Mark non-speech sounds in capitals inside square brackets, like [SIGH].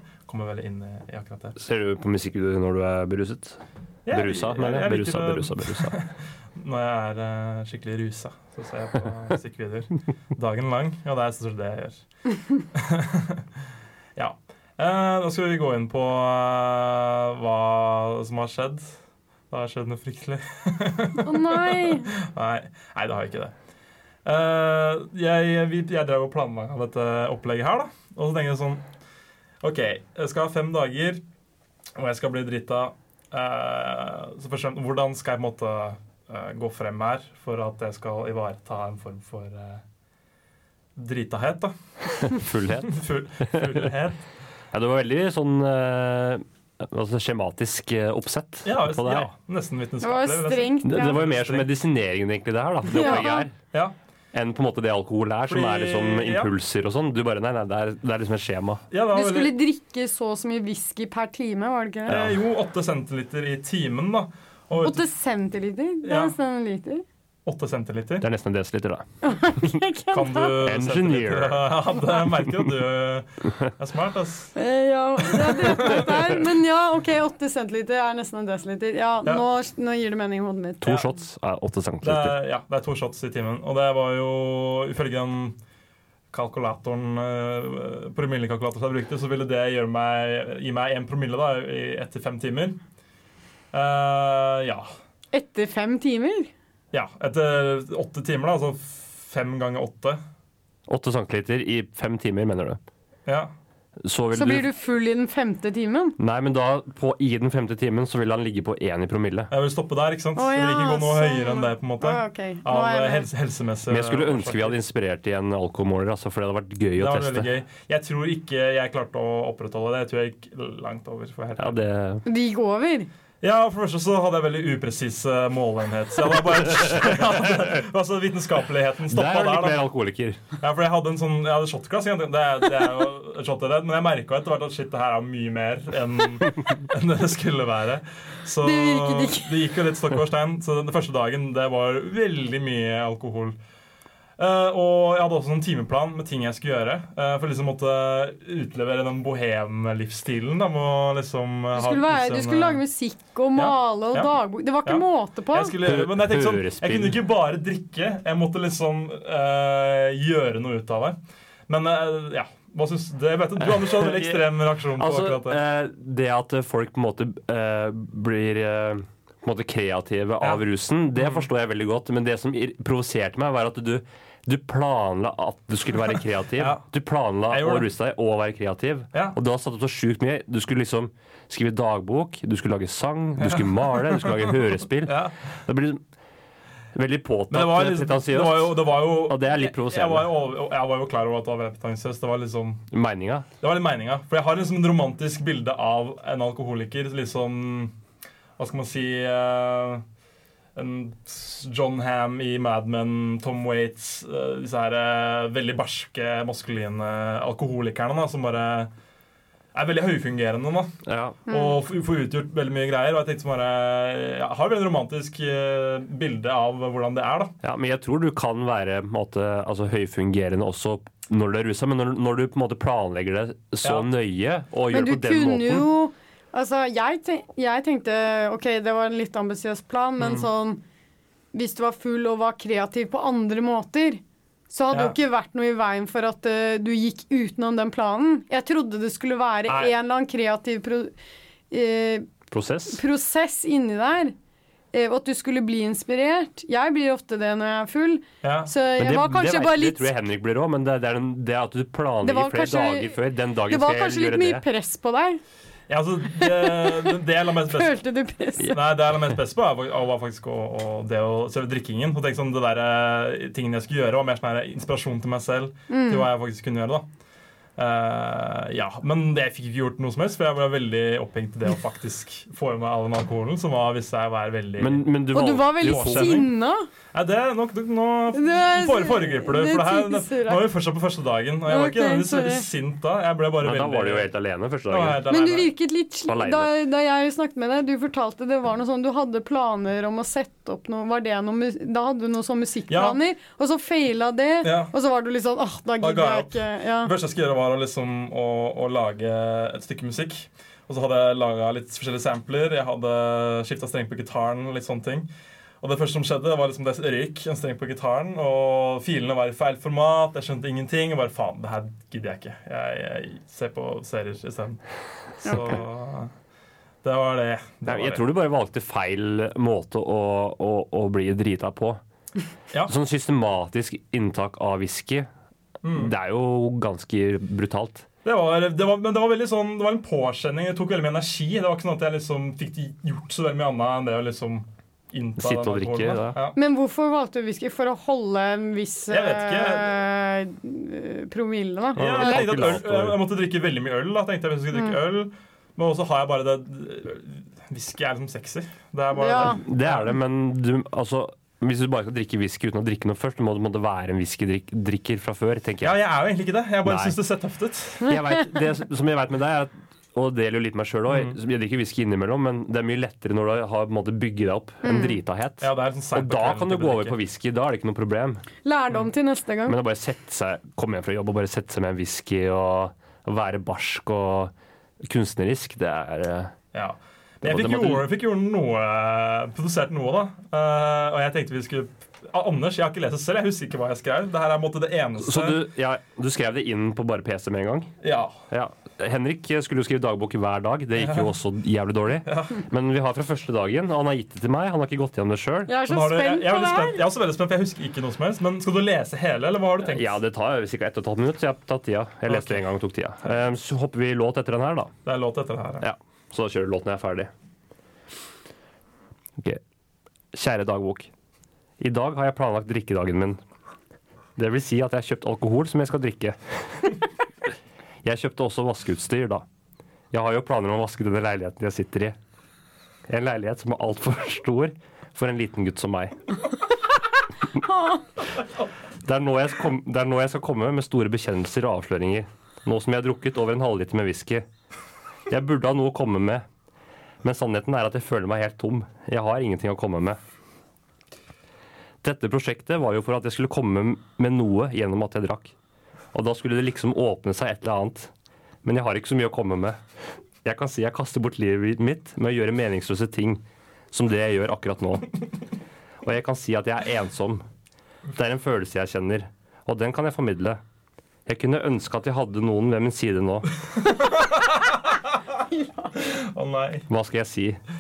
kommer veldig inn i i akkurat det. Ser du på musikkvideo når du er beruset? Jeg- Berusa, jeg- mener jeg. jeg liker Berusa, det berusa, [LAUGHS] berusa. Når jeg er eh, skikkelig rusa, så ser jeg på musikkvideoer dagen lang. Og det er stort sett det jeg gjør. [LAUGHS] ja. Eh, da skal vi gå inn på eh, hva som har skjedd. Det har skjedd noe fryktelig. Å nei! Nei, nei det har jeg ikke det. Eh, jeg, vi, jeg drev og planla dette opplegget her, da. Og så tenker jeg sånn OK, jeg skal ha fem dager, og jeg skal bli drita. Eh, så først, og fremst, hvordan skal jeg på en måte eh, gå frem her for at jeg skal ivareta en form for eh, dritahet, da? Fullhet. Full, fullhet. Ja, det var veldig sånn eh, altså skjematisk eh, oppsett Ja, på det ja, her. nesten Det vitenskapelig. var vil jeg si. strengt. Det, det var Ja. jo mer som medisineringen, egentlig, det her, da. Det Ja. opplegget her. Ja, Enn på en måte det alkohol er, som Fordi- er liksom ja. impulser og sånn. Du bare Nei, nei, det er, det er liksom et skjema. ja, det var Du veldig- skulle drikke så og så mye whisky per time, var det ikke det? eh, Jo, åtte centiliter i timen, da. Og Åtte centiliter? Det Ja. er nesten en liter. åtte centiliter. Det er nesten en desiliter, da. Kan du Engineer. sette litt- [LAUGHS] Ja, det merker jo du er smart, ass. Eh, Ja, ja, det er det her. Men ja, OK, åtte centiliter er nesten en desiliter. Ja, Ja. Nå, nå gir det mening i hodet mitt. To shots er åtte Det centiliter. er, ja, det er to shots i timen. Og det var jo ifølge den kalkulatoren eh, promillekalkulatoren som jeg brukte, så ville det gjøre meg, gi meg én promille da, i ett til fem timer. Eh, ja. Etter fem timer? ja. Etter åtte timer, da, altså fem ganger åtte. Åtte centiliter i fem timer, mener du. Ja. Så vil Så blir du du full i den femte timen? Nei, men da, på, i den femte timen, så vil han ligge på én i promille. Jeg vil stoppe der, ikke sant? Å, Jeg vil ikke ja, gå noe sånn. høyere enn det, på en måte. Ah, ok. Nå Av er jeg eh, med. helse, helsemessige Men jeg skulle ønske vi årsaker. hadde inspirert i en alkoholmåler, altså, for det hadde vært gøy Det å var teste. veldig gøy. Jeg tror ikke jeg klarte å opprettholde det. Jeg tror jeg gikk langt over. For å være helt Ja, ærlig. det De gikk over? ja, for det første så hadde jeg veldig upresise måleenhet. Så jeg var bare, [LAUGHS] ja, det, altså Vitenskapeligheten Der stoppa er du litt der. mer da. alkoholiker. Ja, for jeg hadde en sånn, jeg hadde shotglass. ikke sant? Det, er- det er jo shotteredd, men jeg merka etter hvert at shit, det her er mye mer enn enn det det skulle være. Så Det virket ikke. det gikk jo litt stokk over stein. Så den første dagen det var veldig mye alkohol. Eh, og jeg hadde også en timeplan med ting jeg skulle gjøre. eh, for liksom måtte utlevere den bohem-livsstilen. Da, med å liksom eh, Du ha skulle, være, du liksom, skulle lage eh, musikk og male og Ja. dagbok Det var ikke Ja. måte på. jeg skulle, men jeg tenkte sånn, jeg kunne ikke bare drikke. Jeg måtte liksom eh, gjøre noe ut av det. Men eh, ja. Hva syns du? Jeg vet at du Anders hadde en ekstrem reaksjon [LAUGHS] på Altså, akkurat det. eh, det at eh, folk på en måte eh, blir eh, på en måte kreative av Ja. Mm. rusen, det forstår jeg veldig godt. Men det som ir- provoserte meg, var at du, du planla at du skulle være kreativ. [LAUGHS] Ja. Du planla Jeg å gjorde det. ruse deg og være kreativ. Ja. Og du har satt opp så sjukt mye. Du skulle liksom skrive dagbok, du skulle lage sang, du skulle male, du skulle lage hørespill. [LAUGHS] Ja. Det blir liksom veldig påtatt Men det var, eh, liksom, det var jo, pretensiøst. det var jo Og det er litt Jeg, jeg, var provoserende. jo over- jeg var jo klar over at det var veldig pretensiøst. Det var liksom Meninga. Det var litt meninga. For jeg har liksom et romantisk bilde av en alkoholiker. Liksom Hva skal man si eh, en s- John Ham i Mad Men, Tom Waits eh, Disse her eh, veldig barske, maskuline alkoholikerne da, som bare er veldig høyfungerende. da Ja. og f- får utgjort veldig mye greier. Og jeg tenkte som bare, jeg har et veldig romantisk eh, bilde av hvordan det er. da. ja, men jeg tror du kan være på en måte, altså, høyfungerende også når du er rusa, men når, når du på en måte planlegger det så Ja. nøye og Men gjør du det på den kunne måten jo Altså, jeg, tenk, jeg tenkte OK, det var en litt ambisiøs plan, men Mm. sånn Hvis du var full og var kreativ på andre måter, så hadde det Ja. jo ikke vært noe i veien for at eh, du gikk utenom den planen. Jeg trodde det skulle være Nei. en eller annen kreativ pro, eh, Prosess. prosess inni der. eh, Og at du skulle bli inspirert. Jeg blir ofte det når jeg er full. Ja. Så Men jeg var kanskje vet- bare det litt tror jeg Henrik blir òg, men det, det er den, det at du Det planlegger var flere kanskje- dager før Den dagen Det var skal kanskje jeg litt gjøre mye det. press på deg. Ja, altså, det, det jeg la mest press Følte du presset? [LAUGHS] Nei, det jeg la mest press på, er fak- var faktisk å, å, det å selve drikkingen. Og tenk sånn, det der, eh, Tingene jeg skulle gjøre, var mer sånn her inspirasjon til meg selv. Mm. Til hva jeg faktisk kunne gjøre. da. Eh, ja, Men det jeg fikk ikke gjort noe som helst, for jeg ble veldig opphengt i det [LAUGHS] å faktisk få i meg all den alkoholen. som var, hvis jeg var veldig... Men, men du Og du var valgte jo veldig også- sinna. Nei, det er nok, nok, nå Det er- fore, foregriper du. det For det her, teaser deg. nå er vi fortsatt på første dagen. Og jeg var Ok, ikke nødvendigvis sorry. veldig sint da. Jeg ble bare Nei, da veldig var du jo helt alene første Da var jeg dagen. helt Men du alene. virket litt sli- Alene. da, da jeg snakket med deg, du fortalte det var noe sånn Du hadde planer om å sette opp noe, var det noe mus- Da hadde du noe sånn musikkplaner, og så feila det, Ja. og så var du litt sånn Åh, da Da gidder ga jeg jeg ikke. Ja. Det første jeg skulle gjøre, var å liksom, å, å lage et stykke musikk. Og så hadde jeg laga litt forskjellige sampler. Jeg hadde skifta streng på gitaren. og Litt sånne ting. Og det første som skjedde, var liksom det røyk en streng på gitaren. Og filene var i feil format. Jeg skjønte ingenting. Og bare faen, det her gidder jeg ikke. Jeg, jeg ser på serier isteden. Så det var det. det Nei, var jeg det. tror du bare valgte feil måte å, å, å bli drita på. [LAUGHS] Ja. Sånn systematisk inntak av whisky, Mm. det er jo ganske brutalt. Det var, det var, men det var veldig sånn, det var en påkjenning. Det tok veldig mye energi. Det var ikke sånn at jeg liksom fikk gjort så veldig mye annet enn det å liksom innta Sitte den og drikke, alkoholen, da. ja. Ja. Men hvorfor valgte du whisky? For å holde en viss Jeg vet ikke. eh, promille, da? Ja, det jeg, var tenkte at øl, kalkulator. jeg måtte drikke veldig mye øl. da, tenkte jeg hvis jeg skulle Mm. drikke øl. Men også har jeg bare det Whisky er liksom sexy. Det er bare Ja. Det er det, men du, altså hvis du bare skal drikke whisky uten å drikke noe først, du må du måtte være en whiskydrikker fra før, tenker Ja, jeg. jeg er jo egentlig ikke det. Jeg bare Nei. syns det ser tøft ut. jeg vet, det som jeg veit med deg, er at, og det gjelder jo litt meg sjøl òg, Mm. jeg drikker whisky innimellom, men det er mye lettere når du har på en måte bygget deg opp en dritahet. Mm. Ja, det er liksom seint og på da kvelden kan du til å gå over drikke. på whisky, da er det ikke noe problem. Lærdom til neste gang. Men å bare sette seg, komme hjem fra jobb og bare sette seg med en whisky og være barsk og kunstnerisk, det er eh, Ja. Men jeg Det fikk, måtte- gjort, fikk gjort noe, produsert noe, da. Eh, og jeg tenkte vi skulle Ah, Anders, jeg har ikke lest det selv. Jeg husker ikke hva jeg skrev. Det her er på en måte det eneste Så du, ja, du skrev det inn på bare PC med en gang? Ja. Ja. Henrik skulle jo skrive dagbok hver dag. Det gikk jo også jævlig dårlig. Men vi har fra første dagen, og han har gitt det til meg. Han har ikke gått gjennom det sjøl. Jeg Men er så har du, jeg, spent jeg, er på veldig det her. spent, jeg er også veldig spent, for jeg husker ikke noe som helst. Men skal du lese hele, eller hva har du tenkt? Ja, det tar ca. 1 12 minutter, så jeg har tatt tida. Jeg leste Ok. en gang og tok tida. Eh, Så hopper vi låt etter den her, da. Det er låt etter det her. Ja, Ja. så da kjører du låten når jeg er ferdig. Ok. Kjære dagbok. I dag har jeg planlagt drikkedagen min. Det vil si at jeg har kjøpt alkohol som jeg skal drikke. Jeg kjøpte også vaskeutstyr, da. Jeg har jo planer om å vaske denne leiligheten jeg sitter i. En leilighet som er altfor [LAUGHS] stor for en liten gutt som meg. Det er, nå jeg skal komme, det er nå jeg skal komme med store bekjennelser og avsløringer. Nå som jeg har drukket over en halvliter med whisky. Jeg burde ha noe å komme med, men sannheten er at jeg føler meg helt tom. Jeg har ingenting å komme med. Dette prosjektet var jo for at jeg skulle komme med noe gjennom at jeg drakk. Og da skulle det liksom åpne seg et eller annet. Men jeg har ikke så mye å komme med. Jeg kan si jeg kaster bort livet mitt med å gjøre meningsløse ting, som det jeg gjør akkurat nå. Og jeg kan si at jeg er ensom. Det er en følelse jeg kjenner, og den kan jeg formidle. Jeg kunne ønske at jeg hadde noen ved min side nå. Å nei, Hva skal jeg si?